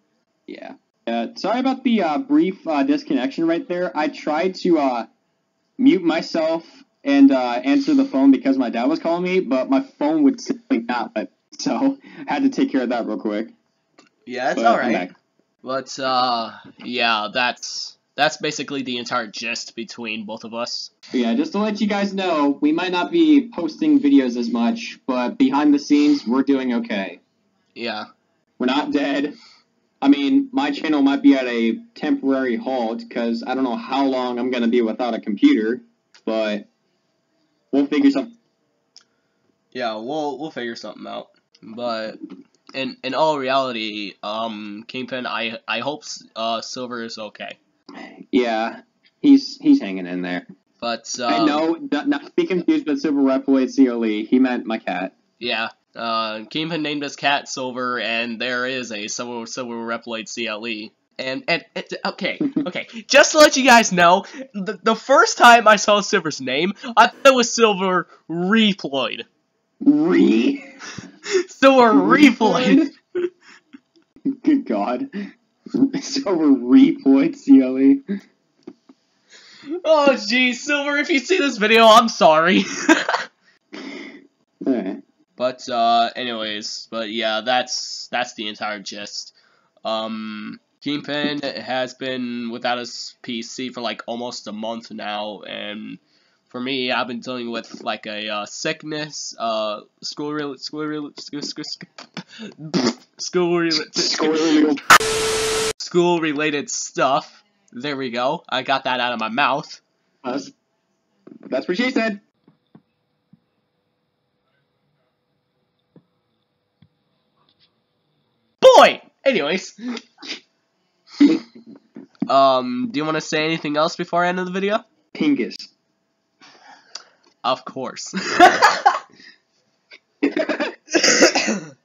Yeah. Uh, sorry about the uh, brief uh, disconnection right there. I tried to uh, mute myself and uh, answer the phone because my dad was calling me, but my phone would simply not let. So had to take care of that real quick. Yeah, that's But alright. But uh, yeah, that's that's basically the entire gist between both of us. Yeah, just to let you guys know, we might not be posting videos as much, but behind the scenes, we're doing okay. Yeah. We're not dead. I mean, my channel might be at a temporary halt because I don't know how long I'm going to be without a computer, but we'll figure something. Yeah, we'll we'll figure something out. But in in all reality, um, Kingpin, I I hope uh Silver is okay. Yeah, he's he's hanging in there. But uh, I know, not, not be confused with Silver Reploid CLE. He meant my cat. Yeah. Uh, Kingpin named his cat Silver, and there is a Silver Silver Reploid CLE. And, and, and okay, okay, just to let you guys know, the, the first time I saw Silver's name, I thought it was Silver Reploid. Re? Silver reploid. Good God. Silver reploid CLE. Oh jeez, Silver, if you see this video, I'm sorry. But uh anyways, but yeah, that's that's the entire gist. Um Kingpin has been without his PC for like almost a month now and for me, I've been dealing with like a uh, sickness, uh, school real school real school school school related school related stuff. There we go. I got that out of my mouth. That's, that's what she said. Boy. Anyways. um, do you want to say anything else before I end the video? Pingus. Of course.